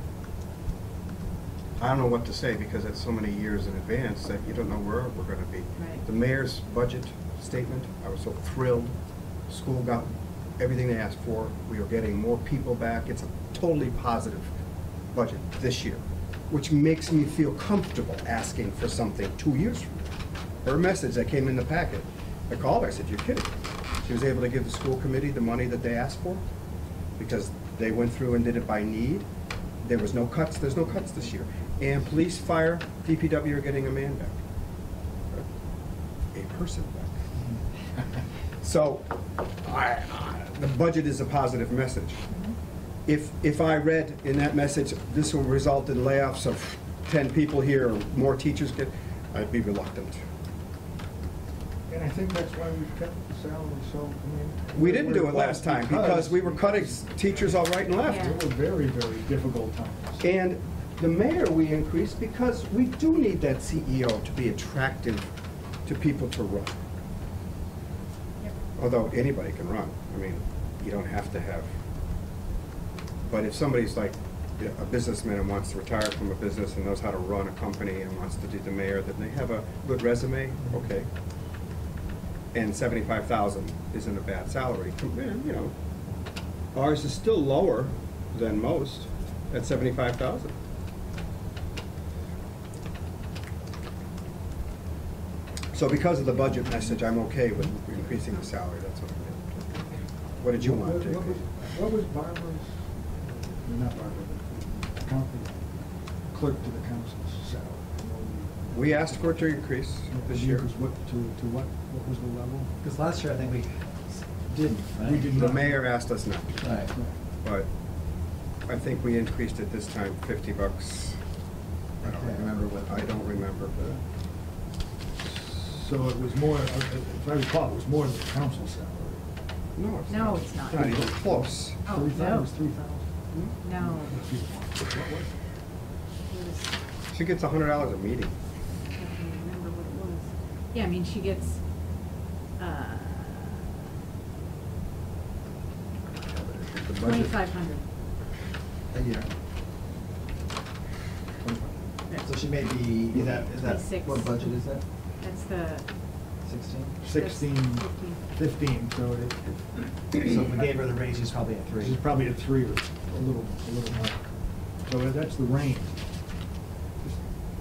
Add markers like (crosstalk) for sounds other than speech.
I don't know what to say because it's so many years in advance that you don't know where we're gonna be. Right. The mayor's budget statement, I was so thrilled. School got everything they asked for. We are getting more people back. It's a totally positive budget this year, which makes me feel comfortable asking for something two years from now. Her message that came in the packet, I called her, I said, you're kidding. She was able to give the school committee the money that they asked for because they went through and did it by need. There was no cuts, there's no cuts this year. And police, fire, DPW are getting a man back. A person back. (laughs) So, I, I- the budget is a positive message. If, if I read in that message, this will result in layoffs of 10 people here, or more teachers get, I'd be reluctant. And I think that's why we've kept the salary so, I mean. We didn't do it last time because we were cutting teachers all right and left. Yeah. It were very, very difficult times. And the mayor we increased because we do need that CEO to be attractive to people to run. Yep. Although anybody can run, I mean, you don't have to have. But if somebody's like a businessman and wants to retire from a business and knows how to run a company and wants to do the mayor, then they have a good resume, okay. And seventy-five thousand isn't a bad salary, com- eh, you know. Ours is still lower than most at seventy-five thousand. So because of the budget message, I'm okay with increasing the salary, that's what I did. What did you want to What- do? what was- What was Barbara's, or not Barbara, but the county clerk to the council's salary? We asked for it to increase this year. It was what, to, to what, what was the level? Because last year, I think we didn't, right? We did The not. mayor asked us not to, Right. but I think we increased it this time fifty bucks. I don't Okay, I remember what- I don't remember, but So it was more, if I recall, it was more than the council's salary. no, it's No, not. it's not. Not even close. Oh, Three thou- no. It was three thousand. Hmm? No. What was it? It was- She gets a hundred dollars a meeting. I can't remember what it was. Yeah, I mean, she gets, uh, The budget- twenty-five hundred. A year. So she may be, is that, is that, Twenty-six. what budget is that? That's the. Sixteen? (clears throat) Sixteen, that's Fifteen. fifteen, so it, it- So if we gave her the raise, she's probably at This three. is probably a three or a little, a little more. So that's the range.